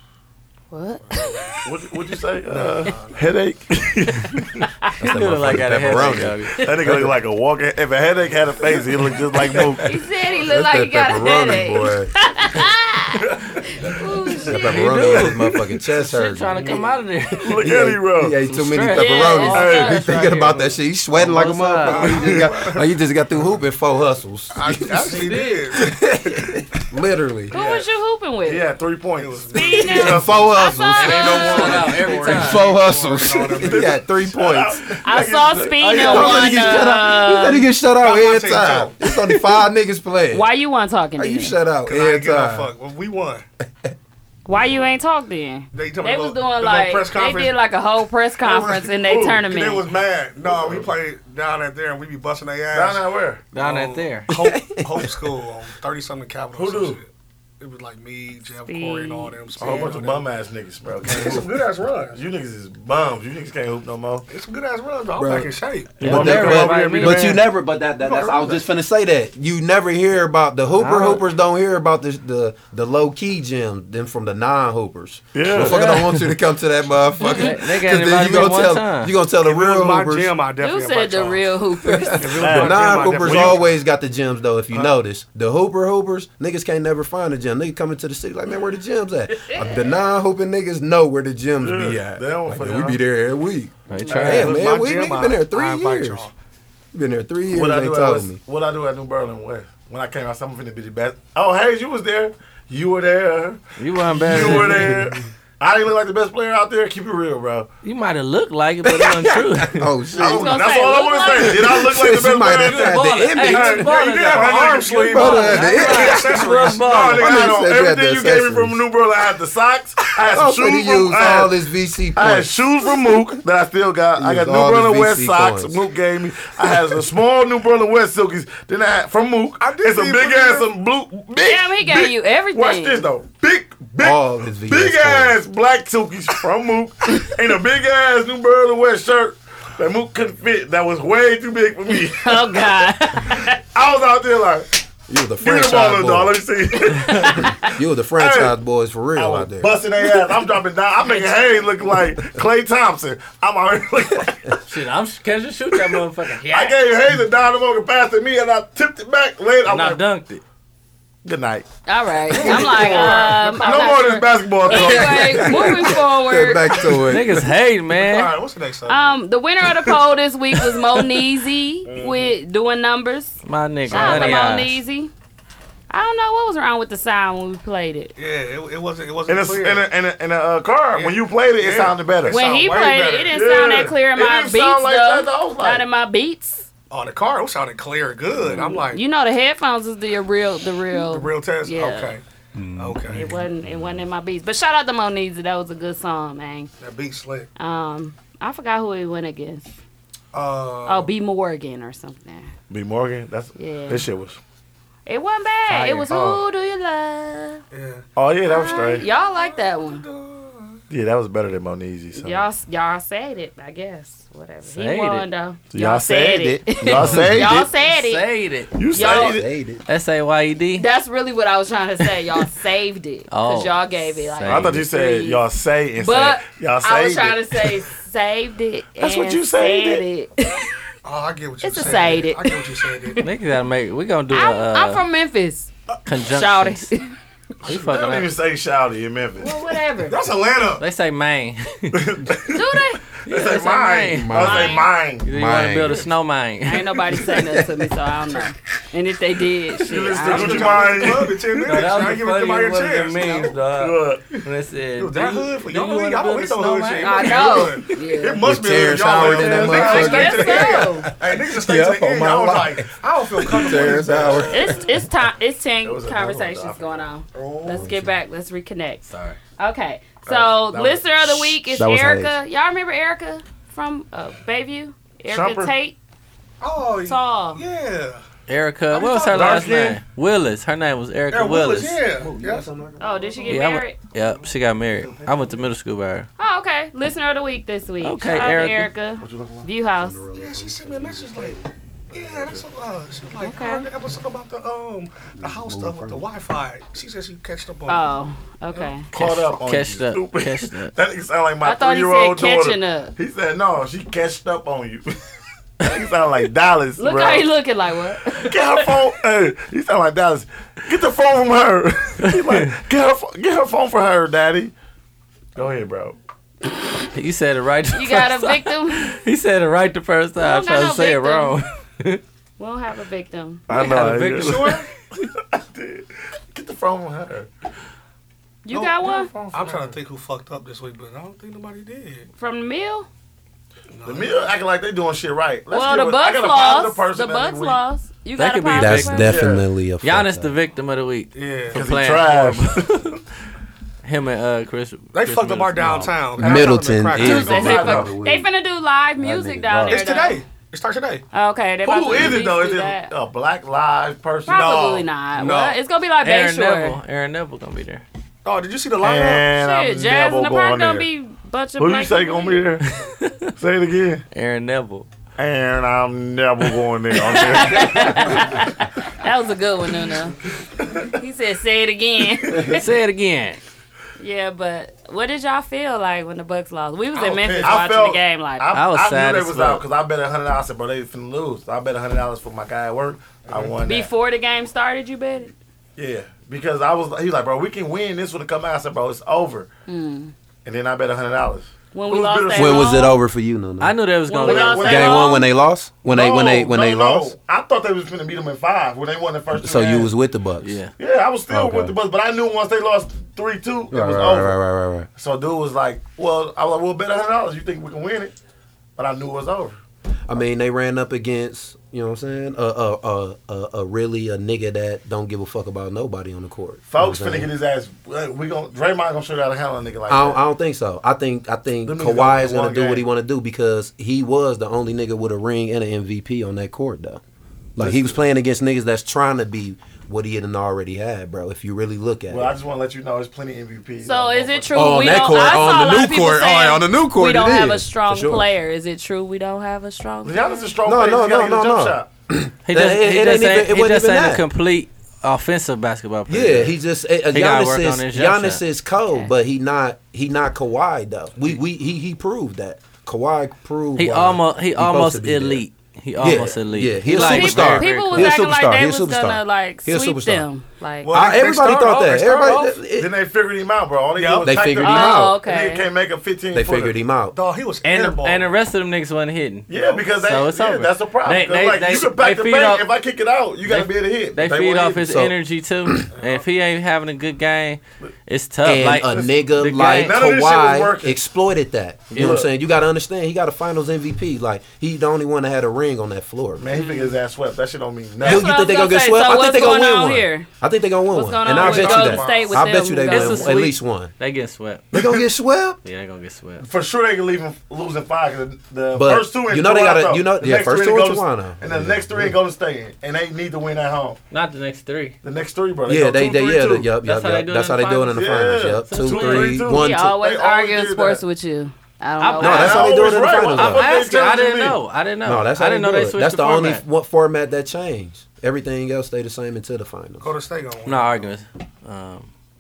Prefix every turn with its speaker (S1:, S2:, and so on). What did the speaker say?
S1: what?
S2: What would you say? Uh, headache.
S3: That's that
S4: You look like I
S3: motherfucking
S4: got a headache,
S3: pepperoni.
S4: doggy.
S2: that nigga look like a walking. If a headache had a face, he look just like Mook.
S1: He said he
S3: That's
S1: looked like he
S3: that
S1: got a
S3: pepperoni,
S1: headache.
S3: boy.
S1: Ooh,
S3: That
S1: shit.
S3: pepperoni on his motherfucking chest
S4: Shit
S3: hurt.
S4: trying to come out of there.
S2: Look at him, bro.
S3: He ate too many
S4: stress.
S3: pepperonis.
S1: Yeah, it's
S3: He
S1: stress
S3: thinking
S4: right
S3: about
S4: here.
S3: that shit. He's sweating like a
S4: On both
S3: motherfucker. He just got, like he just got through hooping four hustles.
S5: I, actually did.
S3: Literally.
S1: Who was you hooping with?
S2: He had three points.
S1: Speed now?
S3: Yeah, Four hustles.
S1: I
S4: Pull out every time.
S3: Four hustles. he got three points.
S1: saw, I saw Speed in
S3: Don't let
S1: one.
S3: him get shut out. You
S1: Uh,
S3: let him get shut out
S5: I'm gonna
S3: every
S5: take
S3: time. It's only five niggas playing.
S1: why you want talking
S3: Are
S1: then?
S3: you shut out
S5: I
S3: every
S5: ain't give a
S3: time?
S5: fuck. Well, we won.
S1: Why you ain't talk then?
S5: They, told me
S1: They
S5: the
S1: was
S5: little- the
S1: doing
S5: little
S1: like
S5: press
S1: they
S5: conference.
S1: did like a whole press conference in their
S5: Ooh, They
S1: tournament.
S5: was mad. No, we played down at there and we be busting their ass.
S2: Down there where?
S4: Down at
S5: on
S4: there.
S5: Hope, Hope School on 30 something Capitol.
S2: Who
S5: some
S2: do?
S5: shit. It was like me, Jeff, Corey, and all them.
S2: A whole bunch of bum ass niggas, bro. Can't hoop.
S5: good ass runs.
S2: You niggas is bums. You niggas can't hoop no more.
S5: It's some good ass runs. though. I'm
S3: Bruh.
S5: back in shape.
S2: You
S4: Well,
S2: want me to come
S4: never
S2: over
S4: invite
S2: here and be
S4: me.
S2: the
S3: But you
S2: man?
S3: never. But that, that that's. I was just finna say that you never hear about the hooper
S4: Nah.
S3: hoopers. Don't hear about the the, the low key gym. Them from the non hoopers.
S2: Yeah.
S3: motherfucker don't want you to come to that
S4: They-
S3: motherfucker.
S4: they
S3: 'Cause
S4: got
S3: then
S4: invited
S3: you
S4: me
S3: gonna
S4: one
S3: tell
S4: time.
S3: you gonna tell the
S5: If it was
S3: real
S5: my
S3: hoopers.
S5: gym, I
S1: you
S5: definitely
S1: said
S5: invite
S1: the
S5: y'all.
S1: real hoopers.
S5: If it was my
S3: The
S5: gym, I
S3: non hoopers
S5: definitely-
S3: always got the gyms though. If you notice, the hooper hoopers niggas can't never find a gym. They come into the city like, man, where the gyms at? Uh, the non hooping niggas know where the gyms be
S2: Yeah,
S3: at.
S2: they don't
S3: Like,
S2: fuck
S3: man, we
S2: around.
S3: be there every week.
S4: They
S3: Hey,
S4: tried.
S5: If it was
S3: man,
S5: my
S3: we-
S5: gym,
S3: we been there
S5: I-
S3: three
S5: I invite
S3: years.
S5: y'all.
S3: Been there three years.
S2: What I
S3: They
S2: do at
S3: told
S2: West,
S3: me.
S2: What I do at New Berlin West. When I came out, I'm finna be the best. Oh, Hayes, you was there. You were there.
S4: You weren't better
S2: You
S4: than
S2: were
S4: me.
S2: there. I didn't look like the best player out there. Keep it real, bro.
S4: You might have looked like it, but it wasn't true.
S3: Oh shit.
S2: I was-
S1: gonna
S2: that's
S1: say,
S2: all I
S1: look
S2: want
S1: like-
S2: to say. Did I look like the
S3: She
S2: best
S3: might
S2: player?
S3: have
S2: out
S3: had
S2: there?
S4: Baller.
S3: the image.
S4: Hey,
S2: Hey,
S4: you baller,
S2: you did have
S4: dog.
S2: an arm
S4: You
S2: sleeve
S4: baller.
S2: on.
S3: Brother, the
S4: That's right.
S2: Accessories. No,
S4: Baller.
S2: nigga, I had on
S3: She said you had
S2: everything
S3: the
S2: you gave me from
S3: accessories. Oh,
S2: New Berlin. I had the socks. I had
S3: I'm
S2: some
S3: finna
S2: shoes
S3: use
S2: from. I had-
S3: all his VC
S2: I had
S3: points.
S2: shoes from Mook that I still got. I got
S3: used
S2: New
S3: all the
S2: Berlin West
S3: VC
S2: socks
S3: coins.
S2: Mook gave me. I had a small New Berlin West silkies. Then I had from Mook.
S5: I did
S2: it's a
S5: see
S2: big
S5: you
S2: ass,
S5: put
S2: some blue. Big,
S1: Damn, he gave
S2: big-
S1: you everything.
S2: Watch this though. Big, big,
S3: All his VS
S2: big
S3: coins.
S2: ass black silkies from Mook, and a big ass New Berlin West shirt. That Mook couldn't fit. That was way too big for me.
S1: Oh God.
S2: I was out there like,
S3: You was the
S2: give me the ball,
S3: franchise
S2: little dog. Let
S3: boy.
S2: me see.
S3: You was the franchise
S2: Hey.
S3: boys for
S2: I
S3: real out
S2: was
S3: there.
S2: busting their ass. I'm dropping down. I'm making Hayes look like Clay Thompson. I'm out here looking like
S4: Shit, I'm catching shoot that motherfucker.
S2: I
S4: Yeah.
S2: gave Hayes a dynamo and passed it to me, and I tipped it back. Later, I'm
S4: And I
S2: like,
S4: dunked it.
S2: good night.
S1: All right. I'm like, um, I'm
S2: no
S1: not
S2: more of
S1: sure.
S2: this basketball talk.
S1: Anyway, moving
S3: Get
S1: forward.
S3: back to it.
S4: Niggas hate,
S5: All
S4: man.
S5: right, what's the next subject?
S1: Um, the winner of the poll this week was Monizy with doing numbers.
S4: My nigga,
S1: Shout out
S4: honey
S1: to
S4: eyes.
S1: Monizy. I don't know what was wrong with the sound when we played it.
S5: yeah, it, it wasn't. It
S2: In
S5: wasn't
S2: a,
S5: clear.
S2: in a, in a, in a uh, car, when you played it, it
S5: Yeah.
S2: sounded better.
S1: When he
S5: way
S1: played it,
S5: better.
S1: it didn't sound
S2: Yeah.
S1: that clear in
S2: It
S1: my
S2: didn't
S1: beats
S2: sound like
S1: though.
S2: that, though. I was like-
S1: Not in my beats.
S5: on the car, it sounded clear, good. I'm like,
S1: You know the headphones is the real the real
S5: the real test.
S1: Yeah.
S5: Okay,
S4: Mm-hmm.
S5: okay.
S1: It wasn't it wasn't in my beats. But shout out to Monizy. That was a good song, man.
S5: That beat slick.
S1: Um I forgot who he went against.
S5: Uh,
S1: Oh, B Morgan or something.
S2: B Morgan, that's
S1: Yeah.
S2: this shit was.
S1: It wasn't bad. It
S4: Fire.
S1: was
S2: Oh.
S1: Who Do You Love? Uh,
S5: yeah.
S2: Oh yeah, that was straight.
S1: Y'all like that one.
S2: Yeah, that was better than Monizy. So.
S1: Y'all y'all said it, I guess. Whatever.
S4: Said it.
S1: he won though.
S2: So y'all said it. Y'all said
S1: y'all
S2: it.
S1: said it.
S4: Saved it.
S2: You
S1: Y'all-
S2: said it.
S4: S A Y E D.
S1: That's really what I was trying to say. Y'all saved it. Because
S4: Oh.
S1: y'all gave it like
S4: Saved
S2: I thought you said
S1: Please.
S2: y'all say and
S1: But
S2: said y'all
S1: I was
S2: saved
S1: trying
S2: it.
S1: to say saved it.
S2: That's what
S1: and
S2: you saved
S1: it.
S5: Oh, I get what you
S1: It's a
S5: said.
S1: said it.
S5: I get what you said. It.
S4: Nigga gotta make. We gonna do a
S1: I'm, I'm
S4: uh,
S1: from Memphis.
S4: conjunction.
S1: Shout it.
S2: They
S4: We
S2: don't
S4: fucking.
S2: even
S4: up.
S2: say shouty in Memphis.
S1: Well, whatever.
S5: That's Atlanta.
S4: They say main.
S1: Do they?
S2: They say
S4: That's
S2: mine. I say mine.
S4: You wanna
S3: Mine.
S4: build a snow mine?
S1: Ain't nobody saying that to me, so I don't know. And if they did, shit,
S2: You listen to
S1: I-
S2: Gucci
S5: Mind. Club
S2: Mane.
S5: in 10 minutes.
S4: No, that
S5: I
S4: was
S5: ain't
S4: the
S5: giving somebody a
S4: funniest
S5: chance.
S4: fucking memes, dog.
S2: Look,
S4: When they said,
S5: Dude, that
S4: "Do you-
S5: hood for
S4: do
S5: y'all
S4: you wanna
S5: hood. Y'all
S4: build
S5: hate
S4: a
S5: some hood
S4: snowman?"
S5: shit.
S1: I know. Yeah.
S5: It must
S3: With
S5: be a
S3: Terrence
S5: y'all
S3: Howard
S5: way
S3: in
S5: of
S3: that
S5: doing it. Niggas just
S3: motherfucker.
S5: stay to the
S1: Yes,
S5: end. Hey, niggas just stay
S3: Yeah,
S5: to the
S3: on
S5: end.
S3: my
S5: I was
S3: life.
S5: like, I don't feel comfortable. with
S3: Terrence
S5: this.
S3: Howard.
S1: It's it's time. It's ten
S2: That was a- that was a
S1: conversations
S2: doppel-
S1: going on.
S5: Oh.
S1: Let's get back. Let's reconnect.
S4: Sorry. Uh,
S1: Okay. So
S2: was- that was-
S1: listener of the week is
S3: That was
S1: Erica. Y'all remember Erica from uh, Bayview? Erica
S2: Shumper.
S1: Tate.
S5: Oh,
S1: Tall.
S5: yeah.
S4: Erica, what was
S5: talking
S4: her
S5: about
S4: last
S2: dark
S4: name? Willis. Her name was Erica
S5: Yeah,
S4: Willis.
S5: Willis, yeah. Yes.
S1: Oh, did she get
S4: Yeah, I
S1: married?
S4: went- Yep, she got married. I went to middle school by her.
S1: Oh, okay. Listener of the week this week.
S4: Okay,
S1: Shout out to
S4: Erica.
S1: Erica. View House.
S5: Yeah, she sent me a message like, yeah, that's a uh, she was like,
S1: Okay.
S5: I heard the episode about the um the house stuff with the Wi-Fi. She said she catched up on.
S1: Oh, okay.
S2: caught up on
S4: Catched
S2: you.
S4: up,
S2: stupid.
S4: catched up.
S2: That nigga sound like my
S1: I thought he
S2: three-year-old
S1: said
S2: daughter.
S1: catching up.
S2: He said, no, she catched up on you. that nigga sound like Dallas,
S1: Look
S2: bro.
S1: how he looking like what?
S2: Get her phone. Hey, he sound like Dallas. Get the phone from her. He like, get her, pho- get her phone for her, daddy. Go ahead, bro.
S4: You said it right. the
S1: You got a
S4: first time.
S1: victim?
S4: He said it right the first time. I
S1: We don't got
S4: tried to
S1: no
S4: say
S1: victim.
S4: it wrong.
S1: We don't have a victim.
S2: I
S4: got
S2: know.
S4: a picture.
S2: I did. Get the phone from her.
S1: You got one
S5: I'm trying to think who fucked up this week, but I don't think nobody did.
S1: from the mill?
S2: The media acting like they doing shit right. Let's
S1: well,
S2: give
S1: the
S2: it- I
S1: Bucks
S2: got a positive
S1: lost.
S2: person
S1: The
S2: every
S1: Bucks
S2: week.
S1: lost. You
S4: That
S1: got a
S4: could be a
S1: positive
S4: victim.
S3: That's
S1: person?
S3: definitely a
S4: Giannis,
S3: fuck
S4: the
S3: up.
S4: victim of the week.
S5: Yeah,
S2: Cause he
S4: Playing
S2: trash.
S4: Him and uh, Chris.
S5: they
S4: Chris
S5: fucked up our
S4: Middleton.
S5: downtown.
S3: Middleton
S5: Crack-
S3: is
S5: It's
S1: Tuesday. They,
S3: Yeah.
S1: fuck-
S5: today.
S3: Yeah.
S1: they finna do live music
S3: nigga
S1: down there.
S3: garbage.
S5: It's
S1: though.
S5: today. It starts today.
S1: Okay. they about
S2: Who
S1: to
S2: is
S1: at
S2: it though?
S1: least
S2: Is
S1: do
S2: it
S1: that.
S2: a black live person?
S1: Probably
S5: No.
S1: not.
S5: No.
S1: What? It's gonna be like Bay
S4: Aaron
S1: Shore.
S4: Neville. Aaron Neville gonna be there.
S5: Oh, did you see the lineup?
S2: And I'm
S1: Shit, Jazz in
S2: never
S1: the Park
S2: going
S1: gonna
S2: there.
S1: be bunch of.
S2: Who you
S1: black
S2: say
S1: people.
S2: gonna be there? say it again.
S4: Aaron Neville.
S2: And I'm never going there. I'm there.
S1: That was a good one, Nuno. he said, "Say it again."
S4: say it again.
S1: yeah, but what did y'all feel like when the Bucks lost? We was
S5: I
S1: in
S5: was
S1: Memphis
S5: pissed.
S2: I
S1: watching
S2: felt-
S1: the game. Like,
S2: I,
S4: I was
S2: I
S4: sad
S2: knew
S4: as
S2: they was
S4: fuck.
S2: out because I bet a hundred dollars. I said, bro, they finna lose. So I bet a hundred dollars for my guy at work. I
S1: Mm-hmm.
S2: won that.
S1: before the game started, you bet. it?
S2: Yeah, because I was. He was like, bro, we can win. This would have come out. I said, bro, it's over.
S1: Hmm.
S2: And then I bet a hundred dollars.
S1: Mm-hmm. When we
S2: Who's
S1: lost
S2: bitter-
S1: that
S3: When was it
S1: home-
S3: over for you, Nuno?
S4: I knew they was
S1: When
S4: gonna.
S1: we lost
S2: Game
S1: that
S3: Game
S1: home?
S3: one when they lost. When they when they when
S2: No,
S3: they
S2: no, no.
S3: lost.
S2: I thought they was finna beat them in five when they won the first.
S3: So
S2: two
S3: you
S2: games.
S3: was with the Bucks.
S4: yeah.
S2: Yeah, I was still
S3: Okay.
S2: with the Bucks, but I knew once they lost three two, it
S3: Right,
S2: was
S3: right,
S2: over.
S3: right, right, right, right.
S2: So dude was like, "Well, I was like, we'll bet a hundred dollars. You think we can win it?" But I knew it was over.
S3: I mean, they ran up against you know what I'm saying, a a a a, a really a nigga that don't give a fuck about nobody on the court.
S2: Folks
S3: you know what
S2: finna
S3: I'm
S2: get
S3: saying?
S2: his ass. uh, We gon' Draymond gonna show you how to handle a nigga like
S3: I don't, I
S2: that.
S3: don't think so. I think I think
S2: Them niggas
S3: Kawhi
S2: don't
S3: is gonna
S2: won
S3: do what he
S2: game.
S3: want to do because he was the only nigga with a ring and an MVP on that court though. Like he was playing against niggas that's trying to be what he hadn't already had, bro. If you really look at
S2: Well, I
S3: it,
S2: just want to let you know, there's plenty of MVPs.
S1: So is it true?
S3: Oh, on
S1: we
S3: that
S1: don't,
S3: court,
S1: I saw
S3: on the
S1: a lot
S3: new
S1: of people
S3: court, oh,
S1: saying
S3: on the new court
S1: we
S3: it
S1: don't have
S3: is,
S1: a strong
S3: for sure.
S1: player. Is it true we don't have a strong? player?
S2: Giannis is a strong.
S3: No,
S2: player.
S3: no,
S2: He's gotta
S3: no,
S2: get a
S3: no,
S2: jump
S3: no.
S2: shot.
S4: He
S3: That-
S4: just,
S3: it-
S4: he
S3: it
S4: just ain't,
S3: ain't even- it
S4: he
S3: wasn't
S4: just
S3: even
S4: ain't a
S3: that.
S4: complete offensive basketball player.
S3: yeah, he just uh,
S4: gotta
S3: Giannis
S4: work
S3: is
S4: on his jump
S3: Giannis
S4: shot.
S3: is cold,
S1: Okay.
S3: but he not he not Kawhi though. We we he he proved that Kawhi proved
S4: He
S3: why
S4: almost he
S3: supposed to
S4: almost
S3: be there.
S4: elite. He almost elite.
S3: yeah, he a
S4: like
S3: superstar.
S4: very, very
S1: People
S4: cool.
S1: was
S3: He a
S1: acting
S3: superstar.
S1: like they
S3: He a
S1: was
S3: superstar.
S1: gonna like
S3: He a
S1: sweep
S3: superstar.
S1: them. Like
S5: Well,
S3: I-
S5: they
S3: everybody
S5: start
S3: thought
S5: off-
S3: that.
S5: they start
S3: Everybody-
S5: off-
S3: it-
S2: Then they figured him out, bro. All they,
S5: Yeah.
S2: do is
S3: They
S2: attack
S3: figured
S2: the
S3: him
S2: league.
S3: out.
S1: Oh,
S2: And
S1: okay.
S2: They can't make a 15.
S3: They
S2: footer.
S3: figured him out.
S5: Dog, he was
S4: And the,
S5: airball.
S4: and the rest of them niggas wasn't hitting.
S2: Yeah, because they,
S4: So it's
S2: yeah,
S4: over.
S2: that's a problem.
S4: They-
S2: 'Cause,
S4: they-
S2: like,
S4: they-
S2: you can back
S4: they
S2: the
S4: feed
S2: paint.
S4: off-
S2: if I kick it out, you got to be able to hit.
S4: They,
S2: But
S4: feed
S2: won't
S4: off
S2: hit
S4: his
S2: it.
S3: So-
S4: energy too. and if he ain't having a good game, it's tough.
S3: And
S4: like
S3: a
S4: the
S3: nigga like
S4: game-
S2: None of this shit was
S3: Kawhi
S2: working.
S3: exploited that. You know what I'm saying? You got to understand, he got a Finals MVP. Like he the only one that had a ring on that floor. Man.
S2: Man, he figured his ass swept. That shit don't mean
S3: You,
S2: nothing.
S1: what I
S3: you think they
S1: was
S3: gonna get
S1: gonna
S3: swept?
S1: say. So
S3: I think they
S1: what's
S3: gonna
S1: going
S3: win
S1: on
S3: one.
S1: here?
S3: I think they gonna win
S1: What's
S3: one,
S1: going
S3: and
S1: on
S3: I
S1: with
S3: bet
S1: Golden
S3: you
S1: State
S3: that.
S1: with
S3: I
S1: them
S3: bet you they
S1: guys?
S3: win
S4: It's a
S3: at
S4: sweep.
S3: least one.
S4: They get swept.
S3: They gonna get swept.
S4: Yeah, they gonna get swept.
S2: For sure, they can leave him losing five. Cause the
S3: But
S2: first two in
S3: you know they
S2: Toronto,
S3: gotta- you know-
S2: the
S3: yeah,
S2: next
S3: first
S2: three
S3: two in
S2: Golden-
S3: Toronto.
S2: and the next three in Golden State, and they need to win at home.
S4: Not the next three.
S2: The next three, bro.
S3: Yeah,
S2: go
S3: they,
S2: two,
S3: they
S2: three,
S3: yeah,
S2: two.
S3: the-
S4: That's
S3: yup, yup,
S4: how they
S3: yup.
S4: do it
S3: That's
S4: in
S3: how they
S4: the
S3: do it in the
S2: finals.
S3: finals. Yup,
S2: Yeah.
S3: two,
S2: Two,
S3: three,
S2: three, two.
S3: one,
S1: He
S3: two.
S1: always
S2: They always
S1: arguing
S2: do
S1: sports
S2: that.
S1: with you. I
S4: I-
S1: don't know.
S4: no,
S1: why.
S3: that's
S2: And
S3: how
S2: I
S3: they do it
S2: was
S3: in the
S2: right.
S3: finals,
S2: I
S3: though.
S4: I'm
S2: thought they
S4: asking. I
S2: changed
S4: didn't
S2: me.
S4: know. I didn't know.
S3: No, that's how
S4: I
S3: they
S4: didn't know
S3: do
S4: they
S3: it.
S4: switched
S3: That's the
S4: the
S3: only
S4: format.
S3: what format that changed. Everything else stayed the same until the
S5: Go
S3: finals.
S5: to State gonna win.
S4: I'm not arguing. Um,